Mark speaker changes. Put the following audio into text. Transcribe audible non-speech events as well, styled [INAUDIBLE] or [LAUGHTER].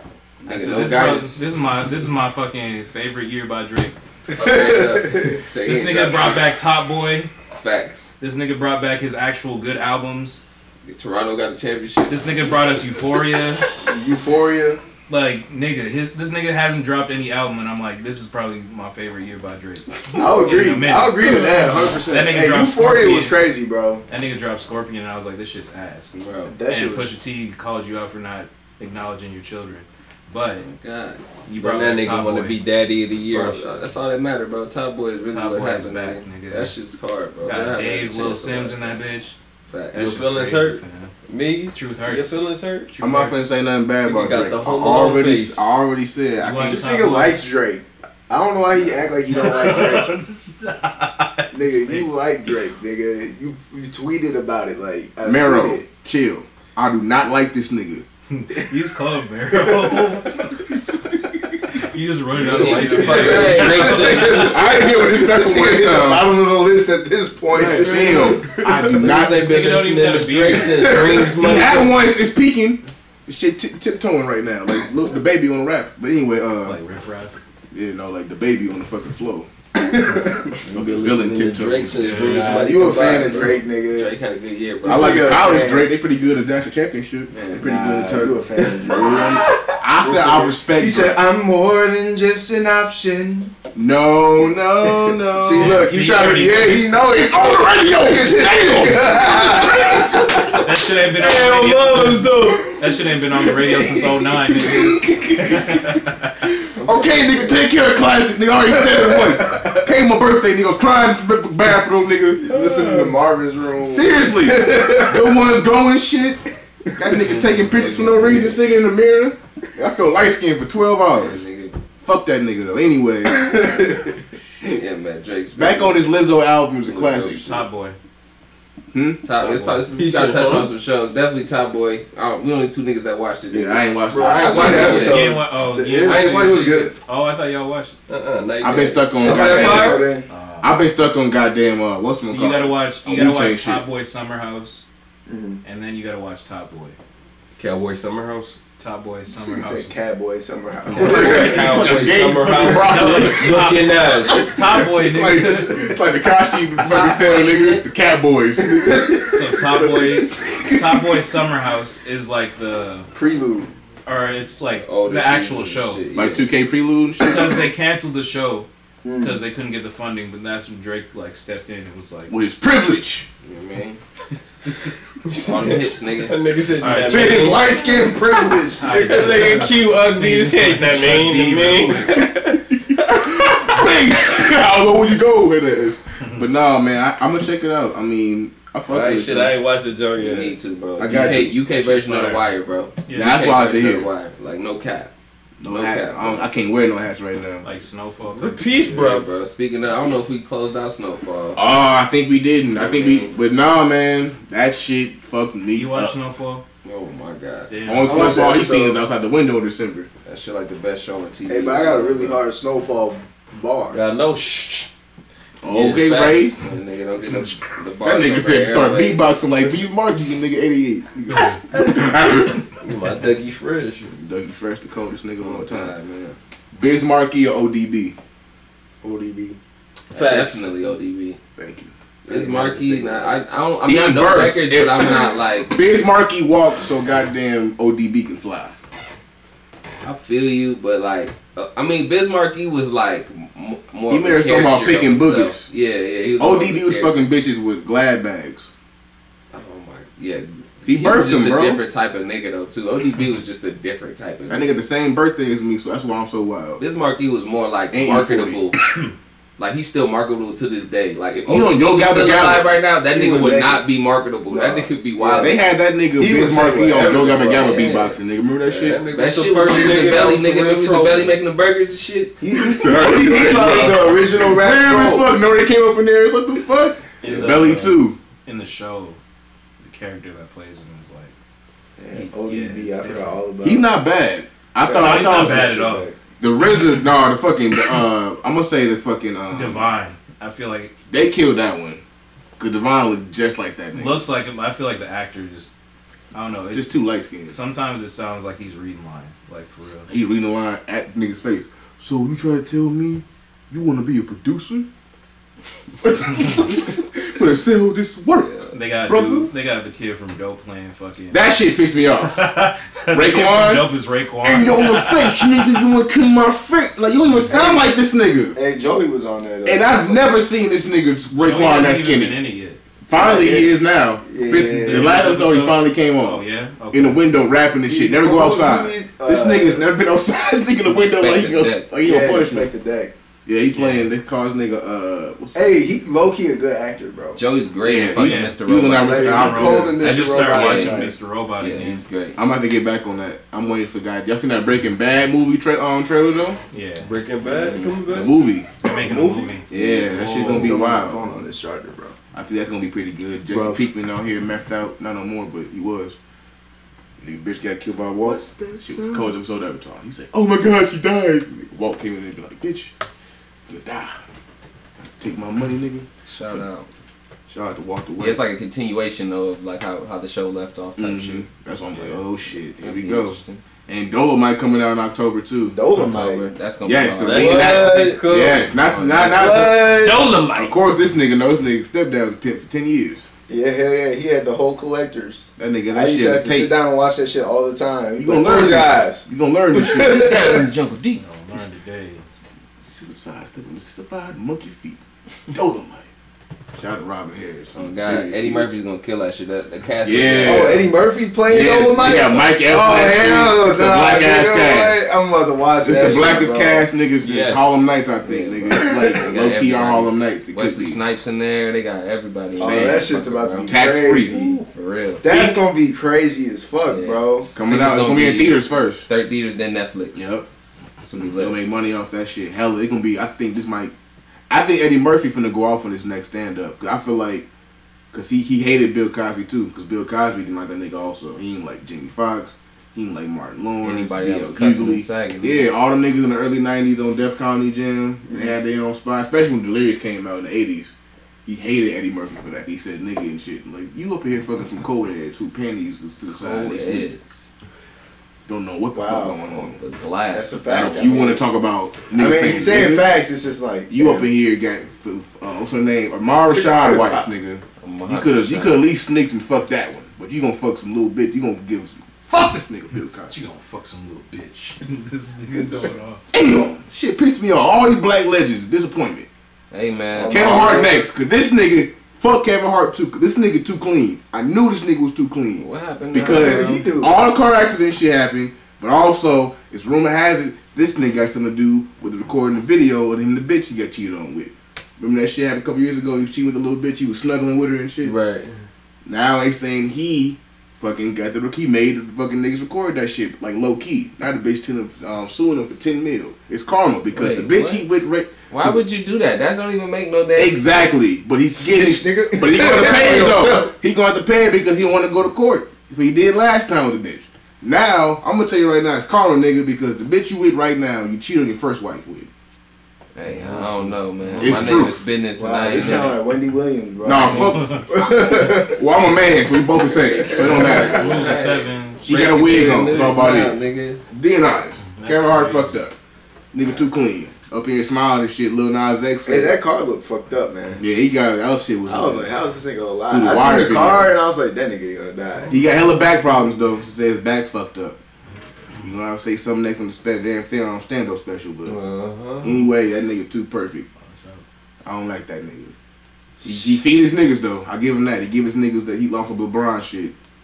Speaker 1: I
Speaker 2: Nigga,
Speaker 1: said,
Speaker 2: no
Speaker 1: this, is my,
Speaker 2: guidance.
Speaker 1: this is my this is my fucking favorite year by Drake. [LAUGHS]
Speaker 2: Say he
Speaker 1: This
Speaker 2: ain't
Speaker 1: nigga
Speaker 2: dropping
Speaker 1: brought back Top Boy.
Speaker 2: facts.
Speaker 1: This nigga brought back his actual good albums.
Speaker 2: Toronto got a championship.
Speaker 1: This nigga brought us Euphoria.
Speaker 3: Euphoria.
Speaker 1: Like nigga, his this nigga hasn't dropped any album, and I'm like, this is probably my favorite year by Drake.
Speaker 4: Mm-hmm.
Speaker 3: I'll agree.
Speaker 1: In a minute.
Speaker 3: I'll agree to that 100. percent
Speaker 1: That nigga
Speaker 3: Hey, Euphoria
Speaker 1: dropped Scorpion.
Speaker 3: was crazy, bro.
Speaker 1: That nigga dropped Scorpion, and I was like, this shit's ass.
Speaker 2: Bro,
Speaker 3: That shit
Speaker 1: and
Speaker 3: was.
Speaker 1: Pusha T called you out for not acknowledging your children, but
Speaker 2: God.
Speaker 1: you
Speaker 5: Bro,
Speaker 1: brought
Speaker 5: that
Speaker 1: back
Speaker 5: nigga
Speaker 1: Top
Speaker 5: wanna
Speaker 1: Boy.
Speaker 5: be daddy of the year.
Speaker 2: Bro, that's all that matter, bro. Top Boy is really
Speaker 1: Top
Speaker 2: what
Speaker 1: Boy is
Speaker 2: happened,
Speaker 1: back,
Speaker 2: man.
Speaker 1: nigga.
Speaker 2: That shit's hard, bro. That
Speaker 1: Got
Speaker 2: happened
Speaker 1: Dave,
Speaker 2: to
Speaker 1: Lil
Speaker 2: Chance the
Speaker 1: Sims in
Speaker 2: last
Speaker 1: that
Speaker 2: night.
Speaker 1: bitch.
Speaker 2: Facts.
Speaker 1: That
Speaker 5: Your
Speaker 1: shit's
Speaker 5: feelings
Speaker 1: crazy,
Speaker 5: hurt?
Speaker 1: fam.
Speaker 5: Me?
Speaker 1: Truth
Speaker 5: Your
Speaker 1: hurts.
Speaker 5: feelings hurt?
Speaker 4: I'm not
Speaker 1: [LAUGHS]
Speaker 4: finna say nothing bad
Speaker 5: Nigga
Speaker 4: about
Speaker 5: got
Speaker 4: Drake.
Speaker 5: the
Speaker 4: I
Speaker 5: whole
Speaker 4: already,
Speaker 5: face.
Speaker 4: I already said I
Speaker 1: You
Speaker 4: can't.
Speaker 1: want-
Speaker 3: This nigga likes Drake. I don't know why he act like he don't like Drake.
Speaker 4: [LAUGHS]
Speaker 3: Nigga, you like Drake, nigga. You, you tweeted about it, like I
Speaker 4: Mero,
Speaker 3: Mero.
Speaker 4: chill. I do not like this
Speaker 1: [LAUGHS]
Speaker 4: nigga.
Speaker 1: He's called Barrel. [LAUGHS] he just running
Speaker 5: [LAUGHS]
Speaker 1: out of
Speaker 5: Nigga,
Speaker 1: light
Speaker 5: you fucking
Speaker 1: skin.
Speaker 4: I didn't hear what this
Speaker 3: This
Speaker 4: special was
Speaker 3: nigga hit the
Speaker 4: time.
Speaker 3: bottom of the list at this point.
Speaker 4: Damn, I do not.
Speaker 5: Not they
Speaker 4: He
Speaker 5: been
Speaker 1: nigga don't even
Speaker 5: listening
Speaker 1: gotta
Speaker 5: to
Speaker 1: be
Speaker 5: Drake
Speaker 1: here.
Speaker 5: since Dreams Money.
Speaker 4: had once. It's peaking. This shit tip tiptoeing right now. Like look, the baby on the rap. But anyway, uh,
Speaker 1: Like Rip Rap.
Speaker 4: you know, like the baby on the fucking flow.
Speaker 5: You
Speaker 4: Fucking villain
Speaker 5: been listening to Drake
Speaker 4: tiptoeing.
Speaker 5: since Dreams
Speaker 1: Yeah.
Speaker 5: Money.
Speaker 3: You a fan of Drake,
Speaker 2: Drake
Speaker 3: nigga?
Speaker 2: had a good year, bro.
Speaker 4: I like
Speaker 3: Nigga,
Speaker 4: college
Speaker 3: man.
Speaker 4: Drake. They pretty good at national championship.
Speaker 2: Yeah.
Speaker 4: They pretty good
Speaker 3: Nah,
Speaker 4: at
Speaker 3: you
Speaker 4: turn.
Speaker 3: a fan [LAUGHS] of Drake?
Speaker 4: I said I respect.
Speaker 3: He said,
Speaker 4: Drake.
Speaker 3: "I'm more than just an option."
Speaker 4: no, no, no.
Speaker 3: See, look,
Speaker 1: See,
Speaker 3: he trying to.
Speaker 1: every-
Speaker 3: Yeah, he know it.
Speaker 4: [LAUGHS] on the radio. [LAUGHS] Damn.
Speaker 1: That shit ain't been on the radio. Since, that shit ain't been on the radio since 09, nigga.
Speaker 4: Okay, nigga, take care of classic. Nigga, I already said it once. Came my birthday, nigga, was crying in the bathroom, nigga.
Speaker 3: Listen to Marvin's room.
Speaker 4: Seriously, the one's going shit. That nigga's taking pictures for no reason, singing in the mirror. I feel light skinned for 12
Speaker 2: Yeah,
Speaker 4: hours.
Speaker 2: nigga.
Speaker 4: Fuck that nigga though. Anyway,
Speaker 2: Yeah, man. Drake's
Speaker 4: back on his Lizzo album is a classic.
Speaker 1: Top Boy.
Speaker 2: Top, let's talk, we gotta touch on some shows. Definitely Top Boy. Um, we only two niggas that watched it.
Speaker 4: Yeah, I ain't watched
Speaker 3: Bro, I ain't
Speaker 4: it.
Speaker 2: watched
Speaker 3: seen the
Speaker 2: it.
Speaker 3: episode.
Speaker 1: Yeah, what- oh,
Speaker 3: The
Speaker 1: yeah, what-
Speaker 2: I ain't
Speaker 3: interview was
Speaker 2: watched it.
Speaker 3: good.
Speaker 1: oh, I thought y'all watched it.
Speaker 5: Uh-uh, now you
Speaker 4: I've been
Speaker 5: got-
Speaker 4: stuck on.
Speaker 3: I
Speaker 2: that
Speaker 3: seen the
Speaker 2: fire?
Speaker 3: episode then.
Speaker 4: I've been stuck on goddamn uh, what's my
Speaker 1: So you gotta watch, you gotta
Speaker 4: Wu-Tang
Speaker 1: watch
Speaker 4: shit.
Speaker 1: Top Boy Summer House,
Speaker 3: Mhm.
Speaker 1: and then you gotta watch Top Boy.
Speaker 5: Cowboy Summer House.
Speaker 1: Top Boy Summer
Speaker 3: He
Speaker 1: House.
Speaker 3: said Catboy Summer House.
Speaker 5: Cowboy Summer
Speaker 4: Broccoli.
Speaker 5: House. Looking us.
Speaker 1: It's Top Boy,
Speaker 4: It's like,
Speaker 1: nigga.
Speaker 4: it's like the Kashi fucking saying, nigga. The Catboys.
Speaker 1: So Top Boy, Top Boy Summer House is like the,
Speaker 3: Prelude.
Speaker 1: or it's like
Speaker 2: Oh,
Speaker 1: the actual show.
Speaker 4: Like 2K Prelude and shit.
Speaker 1: because they canceled the show because they couldn't get the funding. But that's when Drake like stepped in and was like,
Speaker 4: With his privilege.
Speaker 2: You know what I mean? [LAUGHS] On the
Speaker 4: [LAUGHS]
Speaker 2: hips, nigga.
Speaker 5: nigga said that.
Speaker 3: Man, it's light skin privilege.
Speaker 5: Nigga cute ugly as heck. That mean, that mean.
Speaker 4: Base! I don't know where you go with this. But nah, man, I, I'm gonna check it out. I mean, I fuck
Speaker 5: Alright,
Speaker 4: with
Speaker 5: shit,
Speaker 4: it.
Speaker 5: I ain't watched the joke
Speaker 2: You
Speaker 5: yet.
Speaker 2: need to, bro.
Speaker 4: Oh, I got
Speaker 2: UK, UK version of the wire, bro.
Speaker 4: Yeah, that's
Speaker 2: UK
Speaker 4: why I
Speaker 2: version
Speaker 4: did.
Speaker 2: of The wire. Like no cap.
Speaker 4: No
Speaker 2: No
Speaker 4: hat.
Speaker 2: cap,
Speaker 4: I, don't-
Speaker 2: bro.
Speaker 4: I can't wear no hats right now.
Speaker 1: like Snowfall. Type.
Speaker 5: Repeat,
Speaker 2: Bro,
Speaker 5: bro.
Speaker 2: bro. Speaking of, I don't know if we closed out Snowfall.
Speaker 4: Oh, I think we didn't. I think we, but nah, man, that shit fucked me.
Speaker 1: You watch
Speaker 4: up.
Speaker 1: Snowfall?
Speaker 2: Oh my god,
Speaker 1: Damn.
Speaker 4: Uh, Only time
Speaker 3: watched that
Speaker 4: all he seen
Speaker 3: episode.
Speaker 4: is outside the window in December.
Speaker 2: that shit like the best show on TV.
Speaker 3: Hey, but I got a really hard snowfall bar.
Speaker 5: Got no shh.
Speaker 4: Okay,
Speaker 2: Yeah,
Speaker 4: Ray.
Speaker 2: facts. That nigga don't get no, the
Speaker 4: That
Speaker 2: bars
Speaker 4: nigga
Speaker 2: over
Speaker 4: said start
Speaker 2: airwaves.
Speaker 4: beatboxing like B Mark, you nigga 88.
Speaker 5: My Dougie Fresh.
Speaker 4: [LAUGHS] Dougie Fresh, the coldest nigga of
Speaker 2: All
Speaker 4: all time. E
Speaker 2: time, man.
Speaker 4: Bismarcky or ODB?
Speaker 3: ODB.
Speaker 5: Facts.
Speaker 2: Definitely ODB.
Speaker 4: Thank you.
Speaker 2: It's Marquee. Nah, I, I don't. I'm
Speaker 4: He
Speaker 2: not
Speaker 4: on
Speaker 2: no
Speaker 4: birth.
Speaker 2: records, but I'm not like.
Speaker 4: Bismarcky walks so goddamn ODB can fly.
Speaker 2: I feel you, but like. Uh, I mean, Biz Markie was like m- more.
Speaker 4: He
Speaker 2: of a
Speaker 4: married someone
Speaker 2: character
Speaker 4: picking
Speaker 2: of himself.
Speaker 4: boogies.
Speaker 2: Yeah, yeah. He was more of a
Speaker 4: ODB was
Speaker 2: character.
Speaker 4: fucking bitches with glad bags.
Speaker 2: Oh my. Yeah.
Speaker 4: He
Speaker 2: was
Speaker 4: birthed
Speaker 2: just
Speaker 4: him,
Speaker 2: a
Speaker 4: bro.
Speaker 2: different type of nigga though too. ODB was just a different type of
Speaker 4: That
Speaker 2: nigga.
Speaker 4: nigga the same birthday as me, so that's why I'm so wild.
Speaker 2: Biz Markie was more like
Speaker 4: Ain't he
Speaker 2: marketable. [COUGHS] like he's still marketable to this day. Like if
Speaker 4: He on
Speaker 2: ODB
Speaker 4: Yo
Speaker 2: was
Speaker 4: Gabba
Speaker 2: still
Speaker 4: Gabba.
Speaker 2: alive right now, that
Speaker 3: He
Speaker 2: nigga
Speaker 3: would
Speaker 2: would
Speaker 3: make
Speaker 2: not be marketable. That
Speaker 3: Nah.
Speaker 2: nigga would be wild.
Speaker 4: They had that nigga
Speaker 3: He was
Speaker 4: Bismarcky
Speaker 3: saying
Speaker 4: on Yo Gabba
Speaker 3: whatever
Speaker 4: Gabba
Speaker 2: the fuck.
Speaker 4: beatboxing, nigga. Remember that shit? [LAUGHS]
Speaker 2: That shit first he was in belly nigga. Remember he was in belly making the burgers and shit.
Speaker 3: He, ODB probably the original
Speaker 4: Damn,
Speaker 3: rap
Speaker 4: as
Speaker 3: soul.
Speaker 4: fuck. Nobody came up in there. What the fuck?
Speaker 1: In the,
Speaker 4: Belly
Speaker 1: uh,
Speaker 4: too.
Speaker 1: In the show, the character that plays him is like
Speaker 3: Yeah, ODB,
Speaker 1: Yeah,
Speaker 3: I
Speaker 1: it's
Speaker 3: forgot all about.
Speaker 4: He's not bad. I thought. I
Speaker 1: he's
Speaker 4: thought
Speaker 1: not
Speaker 4: it was
Speaker 1: bad
Speaker 4: a-
Speaker 1: at all.
Speaker 4: The RZA, no, the fucking. Uh, I'm gonna say the fucking. Um,
Speaker 1: divine. I feel like
Speaker 4: they killed that one. Cause Devon looked just like that nigga.
Speaker 1: looks like him. I feel like the actor just I don't know. It,
Speaker 4: just too light skinned.
Speaker 1: sometimes it sounds like he's reading lines, like for real.
Speaker 4: He reading the line at the nigga's face. So you trying to tell me you want to be a producer? [LAUGHS] but I said all this work.
Speaker 1: They got
Speaker 4: Brother?
Speaker 1: dude, they got the kid from Dope playing fucking.
Speaker 4: That shit pissed me off.
Speaker 1: [LAUGHS] The kid
Speaker 4: Raekwon?
Speaker 1: from Dope is Raekwon.
Speaker 4: Ain't
Speaker 1: [LAUGHS]
Speaker 4: no the face, nigga. You want to kill my face? Like you don't even sound like this nigga.
Speaker 3: Hey, Joey was on there. Though.
Speaker 4: And I've never seen this nigga Raekwon
Speaker 1: He hasn't
Speaker 4: that
Speaker 1: even been
Speaker 4: skinny.
Speaker 1: in it yet.
Speaker 4: Finally, he is now.
Speaker 3: Yeah.
Speaker 4: Fitz- the last episode, he finally came on.
Speaker 1: Oh yeah.
Speaker 4: In the window, rapping and shit. Never go outside. This nigga's never been outside. [LAUGHS] This nigga in the window like he, go,
Speaker 2: Respect
Speaker 4: like he
Speaker 3: uh, Yeah,
Speaker 4: on
Speaker 3: respect
Speaker 4: punishment.
Speaker 3: the deck.
Speaker 4: Yeah, he playing. They call his nigga. Uh, what's
Speaker 3: Hey, he low key a good actor, bro.
Speaker 2: Joey's great.
Speaker 4: Yeah,
Speaker 2: in fucking
Speaker 4: yeah.
Speaker 2: Mr.
Speaker 4: He was in
Speaker 2: Robot.
Speaker 4: that-
Speaker 3: Like,
Speaker 4: I'm
Speaker 3: I'm
Speaker 4: cold.
Speaker 3: calling
Speaker 1: I
Speaker 3: this
Speaker 1: just
Speaker 3: robot
Speaker 1: started watching
Speaker 3: guy.
Speaker 1: Mr. Robot
Speaker 2: Yeah,
Speaker 1: again.
Speaker 2: he's great.
Speaker 4: I'm about to get back on that. I'm waiting for God. Y'all seen that Breaking Bad movie tra- um, trailer though?
Speaker 1: Yeah,
Speaker 4: [LAUGHS]
Speaker 5: Breaking Bad coming
Speaker 4: The
Speaker 5: back.
Speaker 4: movie.
Speaker 1: they're making a movie.
Speaker 4: Yeah, that shit's gonna
Speaker 3: Don't
Speaker 4: be
Speaker 3: be wild.
Speaker 4: wild.
Speaker 3: Phone on this charger, bro.
Speaker 4: I think that's gonna be pretty good. Jason
Speaker 3: Bruh.
Speaker 4: Peekman out here messed out. Not no more, but he was. The bitch got killed by Walt.
Speaker 3: What's that
Speaker 4: She was the
Speaker 3: sound?
Speaker 4: coldest episode ever time. He said, "Oh my God, she died." Nigga, Walt came in and be like, "Bitch, I'm gonna die. Take my money, nigga."
Speaker 2: Shout out.
Speaker 4: Shout out to Walter
Speaker 2: Yeah,
Speaker 4: White.
Speaker 2: it's like a continuation though of like how, how the show left off type
Speaker 4: Mhm.
Speaker 2: shit.
Speaker 4: That's why I'm like, oh shit, here
Speaker 2: That'd
Speaker 4: we
Speaker 2: be
Speaker 4: go.
Speaker 2: interesting.
Speaker 4: And Dolomite coming out in October too.
Speaker 2: October.
Speaker 3: Dolomite.
Speaker 2: That's gonna
Speaker 4: Yes,
Speaker 2: be
Speaker 4: the
Speaker 2: wild.
Speaker 5: That's
Speaker 4: reason
Speaker 5: really
Speaker 4: that-
Speaker 5: cool.
Speaker 4: Yes,
Speaker 3: Oh,
Speaker 4: not not not. Of
Speaker 1: Dolomite.
Speaker 4: course, this nigga knows this nigga stepdad was a pimp for ten years.
Speaker 3: Yeah, hell yeah. He had the whole collectors.
Speaker 4: That nigga,
Speaker 3: I
Speaker 4: that
Speaker 3: used
Speaker 4: shit
Speaker 3: to
Speaker 4: on
Speaker 3: have to sit
Speaker 4: tape.
Speaker 3: down and watch that shit all the time.
Speaker 4: You
Speaker 3: You
Speaker 4: gonna
Speaker 3: gonna
Speaker 4: learn
Speaker 3: close
Speaker 4: this.
Speaker 3: your eyes.
Speaker 4: You gonna learn this
Speaker 3: [LAUGHS]
Speaker 4: shit. [LAUGHS]
Speaker 2: Down in the jungle deep.
Speaker 1: I'll learn today.
Speaker 4: Six five, step on six five, monkey feet, Dolomite. Shout out to Robin Harris.
Speaker 2: Oh god, Eddie Murphy's gonna kill that shit. That the cast.
Speaker 4: Yeah.
Speaker 3: Oh, Eddie Murphy playing
Speaker 4: Yeah,
Speaker 3: Dolomite.
Speaker 4: yeah, Mike Epps.
Speaker 3: Oh
Speaker 4: It's
Speaker 3: hell,
Speaker 4: the
Speaker 3: nah,
Speaker 4: black ass
Speaker 3: nigga,
Speaker 4: cast.
Speaker 3: what? I'm about to watch
Speaker 4: It's
Speaker 3: that.
Speaker 4: the
Speaker 3: shit,
Speaker 4: blackest
Speaker 3: bro.
Speaker 4: cast niggas since
Speaker 5: Yes.
Speaker 4: Harlem Nights, I think,
Speaker 2: Yeah,
Speaker 4: nigga. It's like
Speaker 2: Yeah,
Speaker 4: low key on
Speaker 2: everybody.
Speaker 4: Harlem Nights. It could
Speaker 2: Wesley
Speaker 4: be.
Speaker 2: Snipes in there. They got everybody. in
Speaker 3: Oh,
Speaker 2: there.
Speaker 3: that shit's about to be
Speaker 4: Tax
Speaker 3: crazy.
Speaker 4: free.
Speaker 2: for real.
Speaker 3: That's gonna be crazy as fuck,
Speaker 2: Yeah.
Speaker 3: bro.
Speaker 4: Coming
Speaker 2: Niggas
Speaker 4: out, it's
Speaker 2: gonna
Speaker 4: gonna be in
Speaker 2: be-
Speaker 4: theaters first.
Speaker 2: Third theaters then Netflix.
Speaker 4: Yep.
Speaker 2: This will be
Speaker 4: They'll
Speaker 2: lit.
Speaker 4: make money off that shit. Hella, it gonna be. I think this might. I think Eddie Murphy finna go off on his next stand up. Cause I feel like, cause he he hated Bill Cosby too. Cause Bill Cosby didn't like that nigga also. He didn't like Jamie Foxx. He didn't like Martin Lawrence.
Speaker 2: Anybody
Speaker 4: D.L.
Speaker 2: else cussing
Speaker 4: Hughley.
Speaker 2: and sagging.
Speaker 4: Yeah, all them niggas in the early '90s on Def Comedy Jam, they
Speaker 2: Mm-hmm.
Speaker 4: had their own spot. Especially when Delirious came out in the '80s, he hated Eddie Murphy for that. He said nigga and shit. Like you up here fucking some cold heads, who panties is to the side.
Speaker 2: Cool
Speaker 4: They said,
Speaker 2: heads.
Speaker 4: Don't know what the
Speaker 3: Wow.
Speaker 4: fuck going on.
Speaker 2: The glass.
Speaker 3: That's a
Speaker 4: Now,
Speaker 3: fact.
Speaker 4: you want to talk about
Speaker 3: I
Speaker 4: niggas
Speaker 3: mean,
Speaker 4: saying,
Speaker 3: you saying
Speaker 4: nigga?
Speaker 3: facts, it's just like
Speaker 4: You
Speaker 3: damn.
Speaker 4: up in here got f- uh, what's her name? Amara Shad wife, nigga. You could have you could at least sneaked and fucked that one, but you gonna fuck some little bitch. You gonna give some fuck this nigga Bill Cosby.
Speaker 1: You gonna fuck some little
Speaker 4: [LAUGHS]
Speaker 1: bitch. this nigga know it all.
Speaker 4: Damn, shit pissed me off. All these black legends, disappointment.
Speaker 2: Hey man,
Speaker 4: Kevin Hart next, cause this nigga fuck Kevin Hart too. 'cause this nigga too clean. I knew this nigga was too clean
Speaker 2: What happened?
Speaker 4: because
Speaker 3: What he do?
Speaker 4: all the car accident shit happened, but also it's rumor has it this nigga got something to do with the recording the video of him and the bitch he got cheated on with. Remember that shit happened a couple years ago? He was cheating with a little bitch. He was snuggling with her and shit.
Speaker 5: Right.
Speaker 4: Now they saying he fucking got the he made the fucking niggas record that shit like low key. Now the bitch telling him, um, suing him for ten mil. It's karma because
Speaker 2: Wait,
Speaker 4: the bitch
Speaker 2: what?
Speaker 4: he with ra-
Speaker 2: Why would you do that? That don't even make no damn
Speaker 4: exactly, but he's
Speaker 3: Skittish, nigga.
Speaker 4: but he gonna have to
Speaker 3: [LAUGHS]
Speaker 4: pay it though. He gonna have to pay it because he don't want to go to court. If he did last time with the bitch. Now I'm gonna tell you right now, it's karma, nigga, because the bitch you with right now, you cheated on your first wife with.
Speaker 2: Hey, I don't know, man.
Speaker 4: It's
Speaker 2: My
Speaker 4: true.
Speaker 2: name is business, and
Speaker 3: Wow,
Speaker 2: I
Speaker 3: you
Speaker 2: ain't
Speaker 3: sound
Speaker 2: in it.
Speaker 3: like Wendy Williams, bro.
Speaker 4: Nah, fuck. well, I'm a man, so we both the same, so it don't matter.
Speaker 1: Rule seven.
Speaker 4: She got a wig on. That's all about
Speaker 2: Nah,
Speaker 4: it.
Speaker 2: nigga.
Speaker 4: Being honest,
Speaker 1: That's
Speaker 4: Kevin Hart
Speaker 1: crazy.
Speaker 4: fucked up. Nigga too clean. Up here smiling and shit. Lil Nas X.
Speaker 3: Hey,
Speaker 4: said-
Speaker 3: that car looked fucked up, man.
Speaker 4: yeah, he got that shit was.
Speaker 3: I was like, how is this nigga alive?
Speaker 4: Dude, the
Speaker 3: I
Speaker 4: wire
Speaker 3: seen the
Speaker 4: video.
Speaker 3: car and I was like, that nigga gonna die.
Speaker 4: he got hella back problems though. She said his back fucked up. You know, I would say something next on the spe- damn thing on stand up special, but
Speaker 5: Uh-huh.
Speaker 4: anyway, that nigga too perfect. I don't like that nigga. He, he feed his niggas though. I give him that. He give his niggas that he off of LeBron shit.